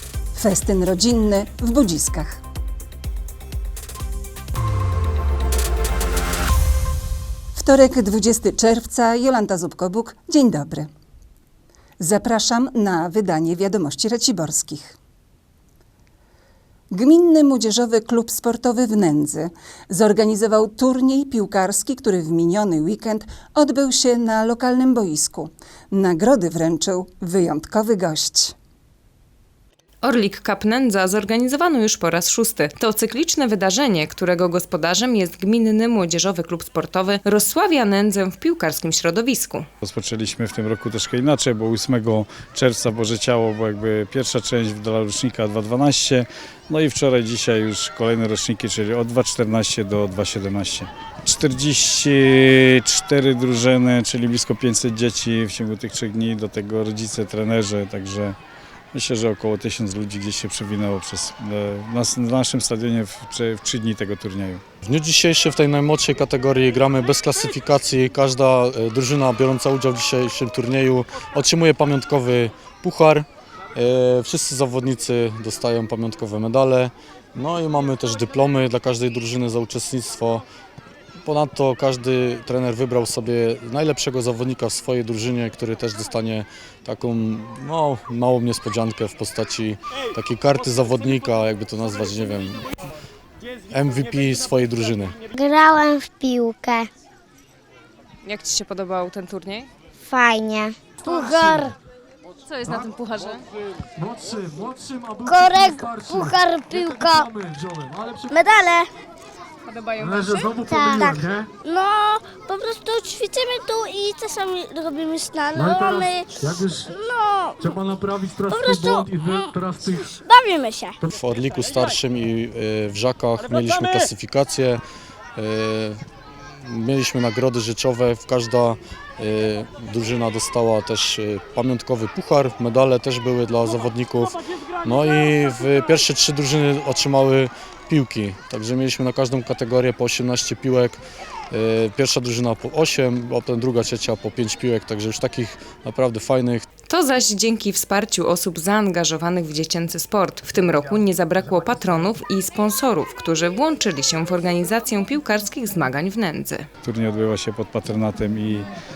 Festyn rodzinny w Budziskach. Wtorek 20 czerwca, Jolanta Zubkobuk. Dzień dobry. Zapraszam na wydanie Wiadomości Raciborskich. Gminny Młodzieżowy Klub Sportowy w Nędzy zorganizował turniej piłkarski, który w miniony weekend odbył się na lokalnym boisku. Nagrody wręczył wyjątkowy gość. Orlik Cup Nędza zorganizowano już po raz szósty. To cykliczne wydarzenie, którego gospodarzem jest Gminny Młodzieżowy Klub Sportowy rozsławia nędzę w piłkarskim środowisku. Rozpoczęliśmy w tym roku troszkę inaczej, bo 8 czerwca Boże Ciało, bo jakby pierwsza część dla rocznika 2.12, no i wczoraj, dzisiaj już kolejne roczniki, czyli od 2.14 do 2.17. 44 drużyny, czyli blisko 500 dzieci w ciągu tych trzech dni, do tego rodzice, trenerzy, także myślę, że około 1000 ludzi gdzieś się przewinęło przez, e, na naszym stadionie w, w 3 dni tego turnieju. W dniu dzisiejszym w tej najmłodszej kategorii gramy bez klasyfikacji. Każda e, drużyna biorąca udział w dzisiejszym turnieju otrzymuje pamiątkowy puchar. E, Wszyscy zawodnicy dostają pamiątkowe medale. No i mamy też dyplomy dla każdej drużyny za uczestnictwo. Ponadto każdy trener wybrał sobie najlepszego zawodnika w swojej drużynie, który też dostanie taką no, małą niespodziankę w postaci takiej karty zawodnika, jakby to nazwać, nie wiem, MVP swojej drużyny. Grałem w piłkę. Jak Ci się podobał ten turniej? Fajnie. Puchar, Co jest na tym pucharze? Korek, puchar, piłka, Mamy wziąłem, ale. Podobają Leżę znowu Tak. nie? No, po prostu ćwiczymy tu i czasami robimy sna. No i No, teraz, mamy, jak już no, trzeba naprawić teraz Po ten prostu- błąd i wy teraz tych... bawimy się. W Orliku Starszym i y, w Żakach mieliśmy klasyfikację. y, Mieliśmy nagrody rzeczowe. Każda y, drużyna dostała też pamiątkowy puchar. Medale też były dla zawodników. No i w pierwsze trzy drużyny otrzymały piłki. Także mieliśmy na każdą kategorię po 18 piłek. Y, Pierwsza drużyna po 8, potem druga, trzecia po 5 piłek. Także już takich naprawdę fajnych, To zaś dzięki wsparciu osób zaangażowanych w dziecięcy sport. W tym roku nie zabrakło patronów i sponsorów, którzy włączyli się w organizację piłkarskich zmagań w nędzy. Turniej odbywa się pod patronatem i,